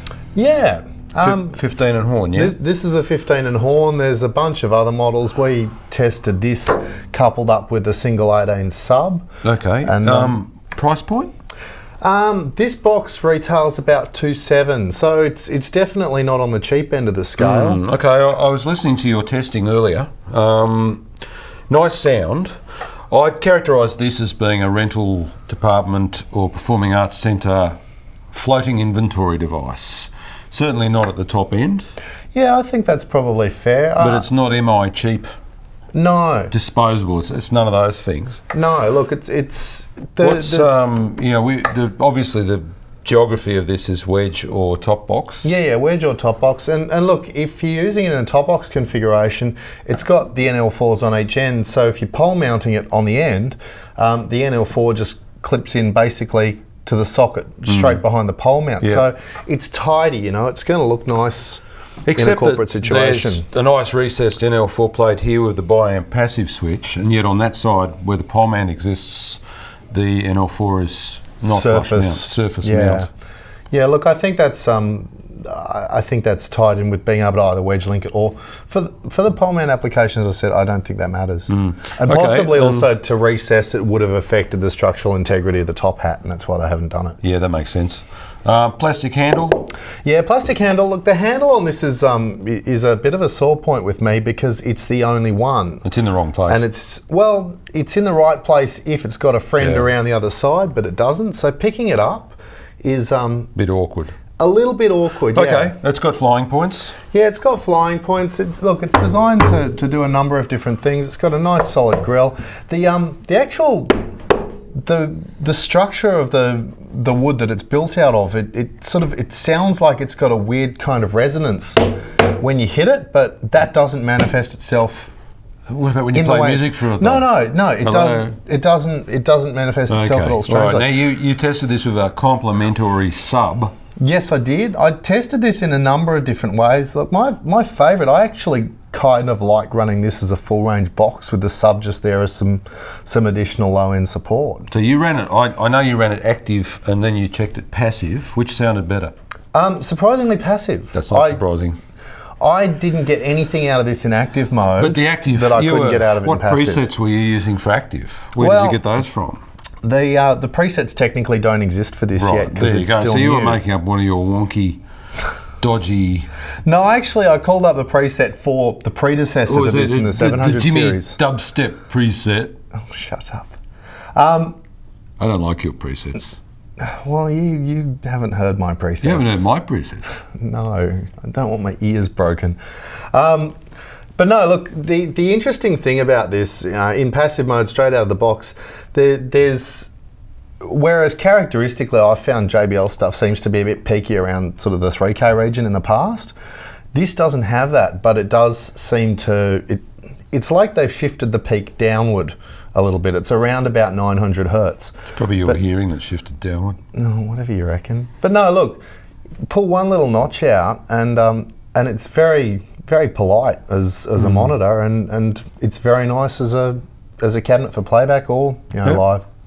Yeah. Um, 15 and horn, yeah? This, this is a 15 and horn. There's a bunch of other models. We tested this coupled up with a single 18 sub. okay. and, um, um, price point? Um, this box retails about two seven, so it's it's definitely not on the cheap end of the scale. Mm, okay, I, I was listening to your testing earlier. Um, nice sound. I'd characterise this as being a rental department or performing arts centre floating inventory device. Certainly not at the top end, Yeah, I think that's probably fair. but Uh, it's not MI cheap, no, disposable. It's, it's none of those things. no. Look, it's it's the, What's the- um, you know, we the, obviously the geography of this is wedge or top box. Yeah, yeah, where's your top box? And, and look, if you're using it in a top box configuration, it's got the NL4s on each end. So if you're pole mounting it on the end, um, the NL4 just clips in basically to the socket straight behind the pole mount. Mm. Yeah. So it's tidy, you know, it's going to look nice in a corporate situation. there's a nice recessed NL4 plate here with the biamp passive switch, and yet on that side where the pole mount exists, the NL4 is not flush mount, surface yeah. mount. Yeah, look, I think that's um, I think that's tied in with being able to either wedge link it or for the, for the pole mount application, as I said, I don't think that matters. And Mm. Okay, possibly um, also to recess it would have affected the structural integrity of the top hat, and that's why they haven't done it. Yeah, that makes sense. Uh, plastic handle. Yeah, plastic handle. Look, the handle on this is um, is a bit of a sore point with me because it's the only one. It's in the wrong place. And it's well, it's in the right place if it's got a friend Yeah. around the other side, but it doesn't. So picking it up is um, a bit awkward. A little bit awkward. yeah. Okay, it's got flying points. Yeah, it's got flying points. It's, look, it's designed to, to do a number of different things. It's got a nice solid grill. The um the actual the the structure of the the wood that it's built out of it, it sort of it sounds like it's got a weird kind of resonance when you hit it, but that doesn't manifest itself What about when you play way- music for it? No, though? no, no. It Hello? doesn't. It doesn't. It doesn't manifest itself at all. Strangely. right. Now you, you tested this with a complementary sub. Yes, I did. I tested this in a number of different ways. Look, my my favourite, I actually kind of like running this as a full range box with the sub just there as some some additional low end support. So you ran it. I, I know you ran it active, and then you checked it passive. Which sounded better? Um, surprisingly passive. That's not I, surprising. I didn't get anything out of this in active mode. But the active that I couldn't were- get out of it What presets were you using for active? Where Well, did you get those from? The uh, the presets technically don't exist for this yet Right, because there you it's go. still So you new. were making up one of your wonky, dodgy. no, actually, I called up the preset for the predecessor to this in the 700 the Jimmy series. dubstep preset? Oh, shut up. Um, I don't like your presets. Well, you you haven't heard my presets. You haven't heard my presets. No, I don't want my ears broken. Um, but no, look, the, the interesting thing about this, uh, in passive mode, straight out of the box, there, there's. Whereas characteristically, I found JBL stuff seems to be a bit peaky around sort of the 3K region in the past. This doesn't have that, but it does seem to. It, it's like they've shifted the peak downward a little bit. It's around about 900 hertz. It's probably your But- hearing that shifted downward. Oh, whatever you reckon. But no, look, pull one little notch out, and um, and it's very very polite as, as a Mm. monitor, and, and it's very nice as a as a cabinet for playback or you know Yeah. live.